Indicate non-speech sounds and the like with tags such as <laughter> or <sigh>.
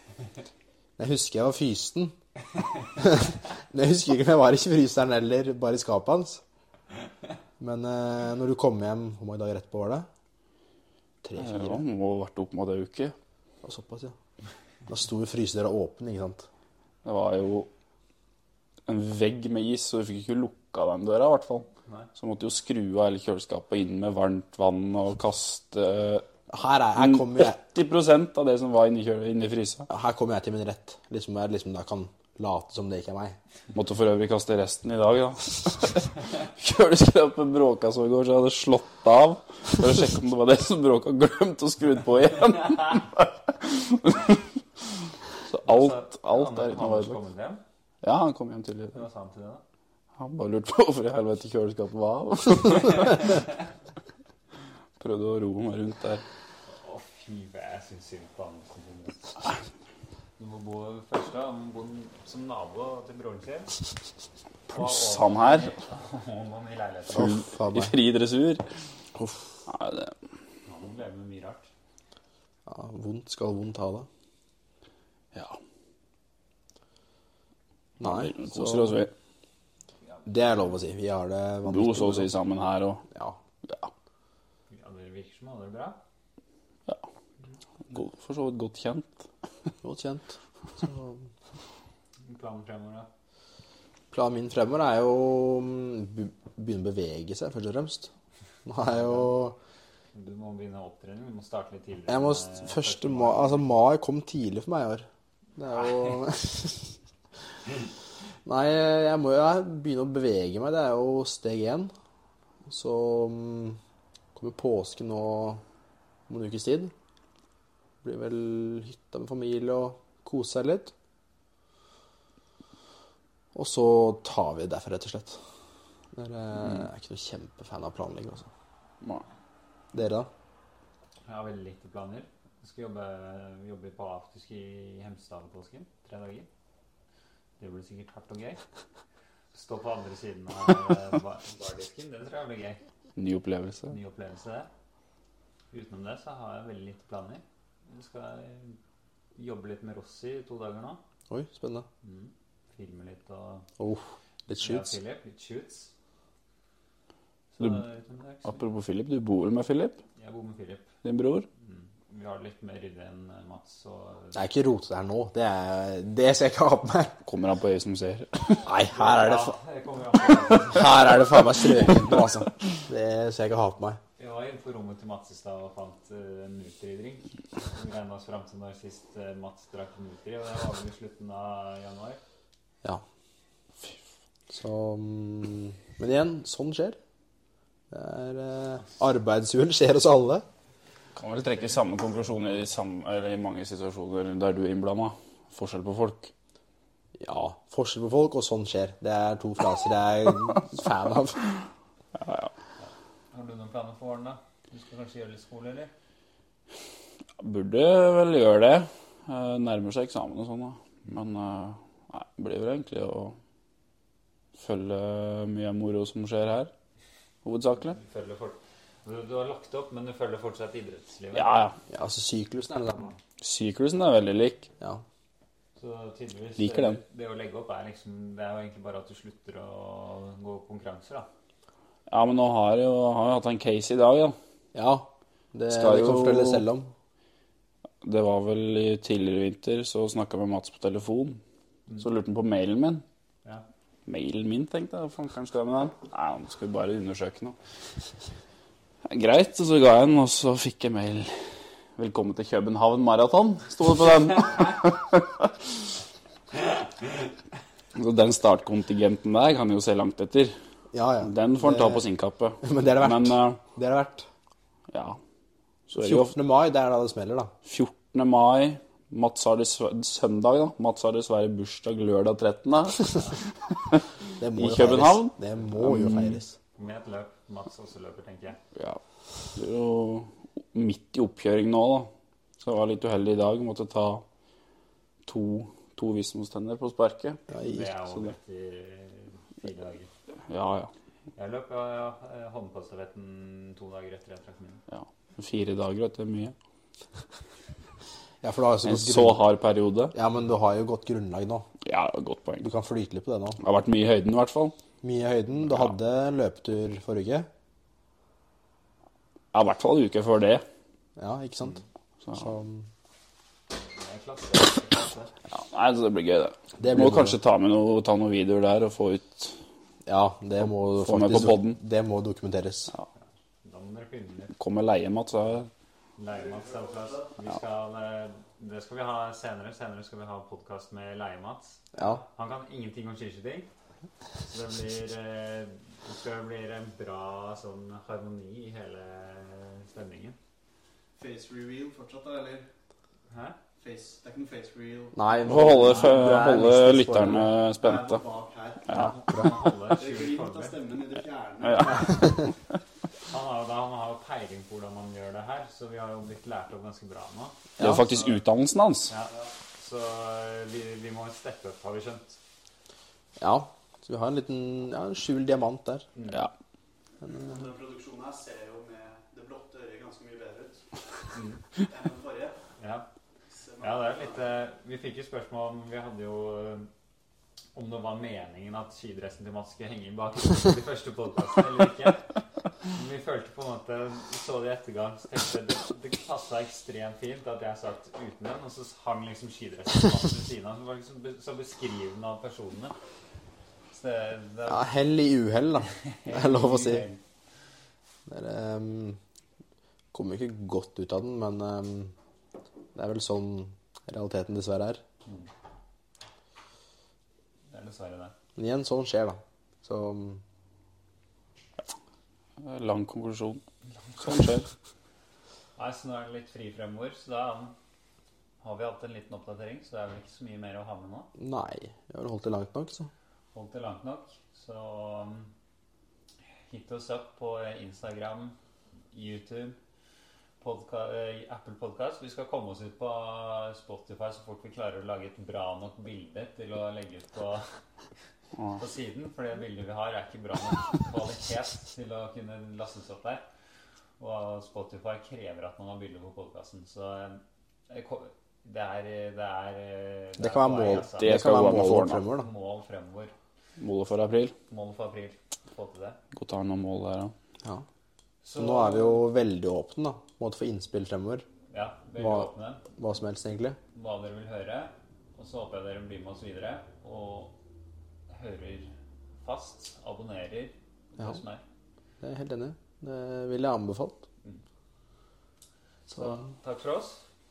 Jeg husker jeg var fysten. Men <laughs> jeg husker ikke om jeg var i fryseren eller bare i skapet hans. Men eh, når du kom hjem Hvor mange dager etterpå var det? Ja, Tre-fire? det må ha vært opp mot ei uke. Såpass, ja. Da sto jo frysedøra åpen, ikke sant. Det var jo en vegg med is, så du fikk ikke lukka den døra, i hvert fall. Nei. Så måtte jo skru av hele kjøleskapet inn med varmt vann og kaste Her, er, her kommer jeg 80 av det som var inni, kjøle, inni frysa. Her kommer jeg til min rett. Liksom, jeg liksom da kan late som det ikke er meg. Måtte for øvrig kaste resten i dag, da. <laughs> Kjøleskapet bråka så i går, så jeg hadde slått av. For å sjekke om det var det som bråka, glemt å skru den på igjen. <laughs> så Altså, alt, alt er Han innom har ikke ødelagt. kommet hjem. Ja, han kom hjem tidligere. Hva sa han til det, da? Han bare lurte på hvorfor i helvete kjøleskapet var av. <laughs> Prøvde å roe meg rundt der. Å, fy, jeg syns synd på han. Du må bo først, da. Du må bo som nabo til broren sin. Pluss han her, Og man i leiligheten. Uff, faen i meg. fri dressur. Uff. Nei, det- Han må leve med mye rart. Ja, vondt skal vondt ha det. Ja, Nei, vi så, koser oss, vi. det er lov å si. Vi har det Bor vanvittig så å si sammen her og Ja. Ja, Ja, dere virker som alle er bra. god- for så vidt godt kjent. Godt kjent. Så, Planen fremover, da. planen min fremover er jo mm, be- begynne å bevege seg, først og fremst. Nå er jo Du må begynne opptrening. Du må starte litt tidligere. Jeg må s- første mai Altså, mai kom altså, tidlig for meg i år. Det er jo <laughs> Nei, jeg må jo begynne å bevege meg. Det er jo steg én. Så mm, kommer påske nå om en ukes tid. Blir vel hytta med familie og kose seg litt. Og så tar vi det derfra, rett og slett. Dere jeg er ikke noe kjempefan av planlegging, altså. Nei. Dere, da? Jeg har veldig lite planer. Jeg skal jobbe, jobbe på afterski i Hemsedal i påsken. Tre dager. Det blir sikkert hardt og gøy. Stå på andre siden av eh, bar- bardisken. Det tror jeg blir gøy. Ny opplevelse. Ny opplevelse, det. Utenom det så har jeg veldig lite planer. Jeg skal eh, jobbe litt med Rossi i to dager nå. Oi, spennende. Mm. Filme litt og Oh, litt shoots. Ja, Philip, litt shoots. Så Du- utenom det, er ikke så- Apropos Philip, du bor vel med Philip, jeg bor med Philip. din bror? Mm. Vi har det litt mer ryddig enn eh, Mats og Det er ikke rotete her nå. Det, er, det ser jeg ikke ha på meg. Kommer han på øyet som ser? Nei, her er det, fa Ja, jeg kommer jo akkurat. her er det faen meg strøkent nå, altså. Det ser jeg ikke ha på meg. Jeg var inne på rommet til Mats i stad og fant eh, en Nutri-drink. Vi regna oss fram til når sist eh, Mats drakk Nutri, og det var vel i slutten av januar. Ja. Så mm, Men igjen, sånn skjer. Det er eh, Arbeidsuhell skjer hos alle. Kan vel trekke samme konklusjon i, samme, eller i mange situasjoner der du er innblanda. Forskjell på folk. Ja. Forskjell på folk, og sånn skjer. Det er to fraser jeg er fan av. Har du noen planer for våren, da? Du skal kanskje gjøre litt skole, eller? Burde vel gjøre det. Eh, Nærmer seg eksamen og sånn, da. Men eh, nei, det blir vel egentlig å følge mye av moro som skjer her. Hovedsakelig. Du, følger fort... du, du har lagt opp, men du følger fortsatt idrettslivet. Ja, ja. Ja, altså syklusen er det samme. Syklusen er veldig lik. Ja. Så tydeligvis eh, Liker den. Det, det å legge opp er liksom Det er jo egentlig bare at du slutter å gå konkurranser, da. Ja, men nå har jeg jo har jeg hatt en case i dag, da. ja. Det, Skal det kan jo- du fortelle selv om. Det var vel i tidligere vinter, så snakka jeg med Mats på telefon. Så lurte han på mailen min. Ja. Mailen min, tenkte jeg. Hva fankeren skal jeg med den? Nei, nå skal vi bare undersøke noe. Greit, og så ga jeg den, og så fikk jeg mail. Velkommen til København Marathon, sto det på den. så den startkontingenten der kan jo se langt etter. Ja, ja. Den får han ta på sin kappe. Men det er det verdt. Men eh, Det er det verdt. ja. Så er det jo 14. mai, det er da det smeller, da. 14. mai. Mats har dessverre, søndag, da. Mats har dessverre bursdag lørdag 13. I Det må jo København? Mm. feires. Det må jo feires. Med et løp. Mats også løper, tenker jeg. Ja. Det er jo midt i oppkjøring nå, da. Så jeg var litt uheldig i dag. Måtte ta to, to visdomstenner på sparket. Ja, Det i- er så over det- etter eh, fire dager. Ja, ja. Jeg løp ja, ja, håndpåstavetten to dager etter jeg trakk min. ja. Fire dager, vet du. det er Mye. ja, for du har jo så En godt så grunn... hard periode. Ja, men du har jo godt grunnlag nå. Ja, godt poeng. Du kan flyte litt på det nå. Det har vært mye i høyden, i hvert fall. Mye i høyden. Du hadde løpetur forrige uke. Ja, i hvert fall uke før det. Ja, ikke sant? Så, ja. Så Det er klasse. det er klasse. Nei, så det blir gøy, det. Det blir Må moro. kanskje ta, med noe, ta noen videoer der og få ut ja, det må Få med faktisk på podden. Det må dokumenteres. Da må dere finne litt Kom med leie, Mats. Ja. Leiemats er på plass. Vi skal, eh, det skal vi ha senere. Senere skal vi ha podkast med Leiemats. Ja. Han kan ingenting om skiskyting. Så det blir, eh, det skal bli en bra sånn harmoni i hele stemningen. Face reveal fortsatt, da, eller? Hæ? Face, det er ikke noe face reveal. Nei, Vi får holde, det er liksom holde nesten lytterne spoiler. Det spente. er bak her. Han <laughs> holder Det skjult glir ut av forberedt. stemmen i det fjerne. Ja. Han har jo da- han har jo peiling på hvordan man gjør det her, så vi har jo blitt lært opp ganske bra nå. Det er jo faktisk utdannelsen hans. Ja, så eh, vi, vi må steppe opp, har vi skjønt. Ja. Så vi har en liten ja, en skjult diamant der. Ja. Denne produksjonen her ser jo med det blotte øyet ganske mye bedre ut Mm. enn den forrige. Ja, Se ja meg. det er litt eh, Vi fikk jo spørsmål om Vi hadde jo eh, Om det var meningen at skidressen til Mats skulle henge bak i de første podkastene eller ikke. Men vi følte på en måte Vi så det i ettergang, så tenkte jeg det, det passa ekstremt fint at jeg satt uten den, og så hang liksom skidressen til Mats ved siden av. Så var liksom be- så beskrivende av personene. Så det, det Ja, Hell i uhell, da. Det er lov å si. Dere ehm, kommer ikke godt ut av den, men ehm, det er vel sånn realiteten dessverre er. Mm. Det er dessverre det. Men igjen, sånn skjer, da. Så mm, Lang konklusjon. Sånn skjer. Nei, så nå er det litt fri fremover, så da har vi hatt en liten oppdatering, så det er vel ikke så mye mer å ha med nå. nei. Vi har vel holdt det langt nok, så. Holdt det langt nok, så um, hit oss opp på Instagram, YouTube, podka eh, Apple Podcast. Vi skal komme oss ut på eh, Spotify så fort vi klarer å lage et bra nok bilde til å legge ut på, Ja. på siden, for det bildet vi har er ikke bra nok kvalitet til å kunne lastes opp der. Og Spotify krever at man har bilde på podkasten, så eh, det ko- det er Det, er, eh, Det kan være er på vei, mål. altså. Det skal kan gå an være å målet få vårt ordnet. fremover, da. Mål fremover. Målet for april. Mål for april. Få til det. Godt å ha noen mål der òg. Ja. Så nå er vi jo veldig åpne, da. På en måte for innspill fremover. Ja, veldig Hva- åpne. Hva som helst, egentlig. Hva dere vil høre. Og så håper jeg dere blir med oss videre og hører fast. Abonnerer. Ja. Hva som er. Det er jeg helt enig. i. Det ville jeg anbefalt. Så Takk for oss.